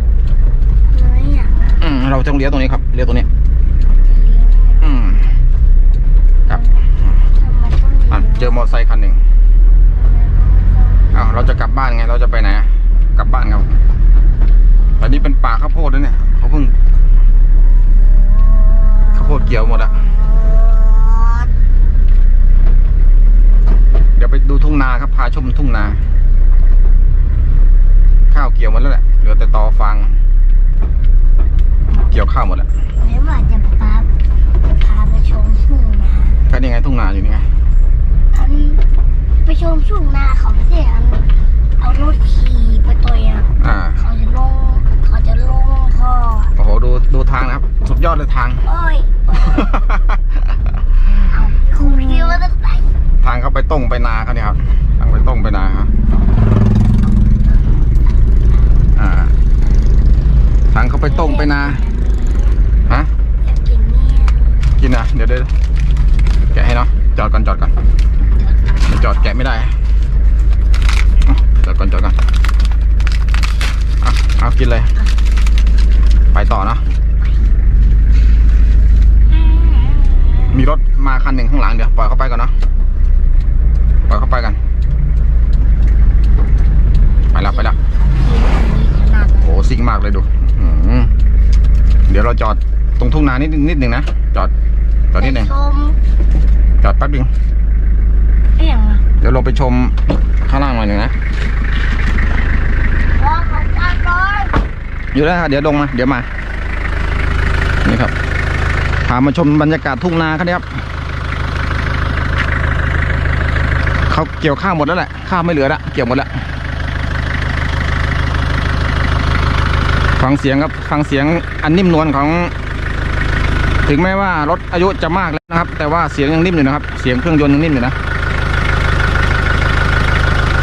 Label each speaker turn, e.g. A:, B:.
A: อะไรอย่างอะ
B: อืม เราต้องเลี้ยวตรงนี้ครับเลี้ยวตรงนี้อืมครับ
A: อะ
B: เจอมอเตอร์ไซค์คันหนึ่งอ้าวเราจะกลับบ้านไง เราจะไปไหนกลับบ้านครับตอนนี้เป็นป่าข้าวโพดแล้วเนี่ยเขาเพิ่งข้าวโพดเกี่ยวหมดอะเดี๋ยวไปดูทุ่งนาครับพาชมทุ่งนา ข้าวเกี่ยวหมดแล้วแหละเหลือแต่ตอฟาง เกี่ยวข้าวหมดแล้ว
A: แล้วว่าจะพาจะพาไปชมทุ่งนา
B: ก็นี่ไงทุ่งนาอยู่นี่ไง
A: อันไปชมทุ่งนาเขาไม่ได้อันเอารถขี่ไปตัวเองอะ
B: อ่า
A: เขาจะลงเขาจะลงท่อ
B: โอ้โหดูดูทางนะครับ สุดยอดเลยทาง
A: โอ้ยเอาคุณคิดว่าจะไหน
B: ทางเขาไปต้งไปนาเขาเนี่ยครับ ทางไปต้งไปนาครับ อ่า ทางเขาไปต้งไปนา ฮะ
A: อยากกินเนี่ย
B: กินนะเดี๋ยวเดี๋ยวแกะให้เนาะ จอดก่อนจอดก่อนไม่จอดแกะไม่ได้อะ จอดก่อนจอดก่อนอะเอากินเลย ไปต่อเนาะมีรถมาคันหนึ่งข้างหลังเดี๋ยวปล่อยเขาไปก่อนเนาะปล่อยเขาไปกัน ไปแล้วไปแล้ว
A: ขนาด
B: โอ้ซิ่งมากเลยดูอื้อหือเดี๋ยวเราจอดตรงทุ่งนานิดนิดหนึ่งนะจอดจอดนิดหนึ่ง
A: ชม
B: จอดแป๊บนึง
A: เอี่ยงอะ
B: เดี๋ยวเราไปชมข้างล่างหน่อยหนึ่งนะ
A: ว่าเขาจะร้อย
B: อยู่แล้วครับเดี๋ยวลงมา เดี๋ยวมา นี่ครับ พามาชมบรรยากาศทุ่งนาครับเขาเกี่ยวข้าวหมดแล้วแหละ ข้าวไม่เหลือละ เกี่ยวหมดแล้ว ฟังเสียงครับ ฟังเสียงอันนิ่มนวลของ ถึงแม้ว่ารถอายุจะมากแล้วนะครับ แต่ว่าเสียงยังนิ่มอยู่นะครับ เสียงเครื่องยนต์ยังนิ่มอยู่นะ